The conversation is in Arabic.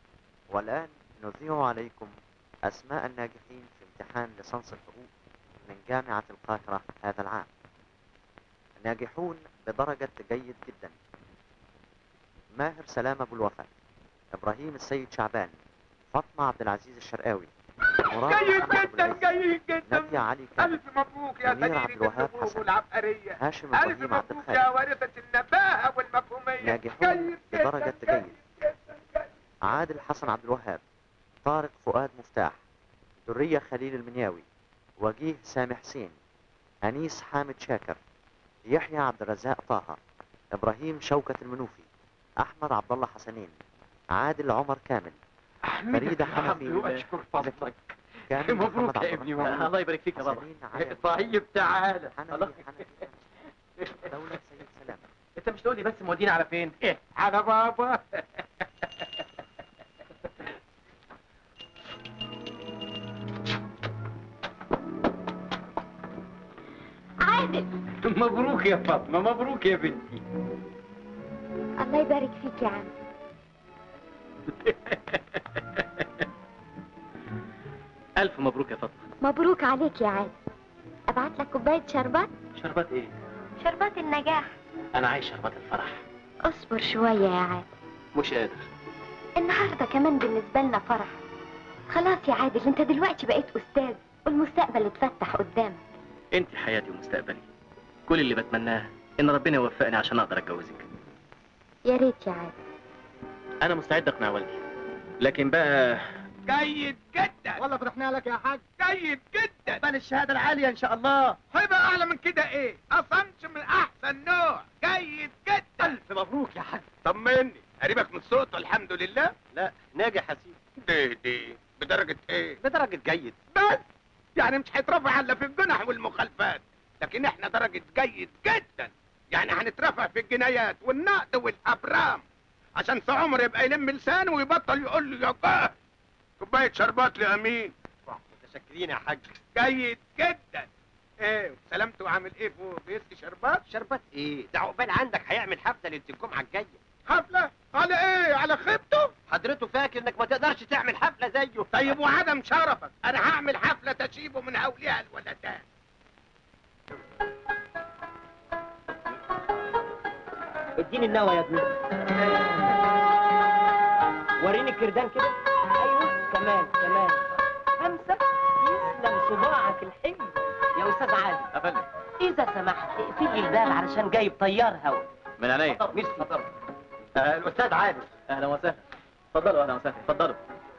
والآن نذيع عليكم أسماء الناجحين في امتحان لصنص الحقوق من جامعة القاهرة هذا العام. ناجحون بدرجة جيد جدا. ماهر سلام أبو الوفا إبراهيم السيد شعبان فاطمة عبد العزيز الشرقاوي جيد جدا جيد جدا. نادية علي ألف مبروك يا الوهاب النبوغ حسن. والعبقرية. هاشم عبد مبروك يا وارثة النباهة والمفهومية. ناجحون بدرجة جيد. عادل حسن عبد الوهاب طارق فؤاد مفتاح درية خليل المنياوي وجيه سامي حسين أنيس حامد شاكر يحيى عبد الرزاق طه إبراهيم شوكة المنوفي أحمد عبد الله حسنين عادل عمر كامل فريدة يا حنفي. ربي وأشكر فضلك. كامل مبروك يا ابني الله يبارك فيك يا بابا. طيب تعالى. حنفي حنفي دولة سيد سلام انت مش تقول لي بس مودينا على فين؟ إيه على بابا. عادل. مبروك يا فاطمة مبروك يا بنتي. الله يبارك فيك يا عم. ألف مبروك يا فاطمة. مبروك عليك يا عادل أبعت لك كوباية شربات؟ شربات إيه؟ شربات النجاح. أنا عايز شربات الفرح. أصبر شوية يا عادل مش قادر. النهارده كمان بالنسبة لنا فرح. خلاص يا عادل أنت دلوقتي بقيت أستاذ والمستقبل اتفتح قدامك أنت حياتي ومستقبلي. كل اللي بتمناه إن ربنا يوفقني عشان أقدر أتجوزك. يا ريت يا عادل أنا مستعد أقنع والدي. لكن بقى جيد جدا. والله فرحنا لك يا حاج. جيد جدا. بل الشهادة العالية إن شاء الله. هيبقى أعلى من كده إيه؟ أصنش من أحسن نوع. جيد جدا. ألف مبروك يا حاج. طمني. قريبك من صوته الحمد لله. لا ناجح يا سيدي. دي دي. بدرجة إيه؟ بدرجة جيد. بس. يعني مش هيترفع إلا في الجنح والمخالفات. لكن إحنا درجة جيد جدا. يعني هنترفع في الجنايات والنقد والأبرام. عشان في عمر يبقى يلم لسانه ويبطل يقول له يا جاه. كوباية شربات لأمين. متشكرين يا حاج. جيد جدا. إيه سلامته عامل إيه فوق بيسقي شربات؟ شربات إيه؟ ده عقبال عندك هيعمل حفلة ليله الجمعه الجاية. حفلة؟ على إيه؟ على خيبته؟ حضرته فاكر إنك ما تقدرش تعمل حفلة زيه. طيب وعدم شرفك. أنا هعمل حفلة تشيبه من هوليها الولدان. اديني النوى يا ابني. وريني الكردان كده. كمان كمان. خمسة يسلم صباعك الحلو. يا أستاذ عادل أفندم. إذا سمحت اقفل لي الباب علشان جايب طيار هوا من عينيا ميرسي آه الأستاذ عادل. أهلا وسهلا. اتفضلوا أهلا وسهلا. اتفضلوا.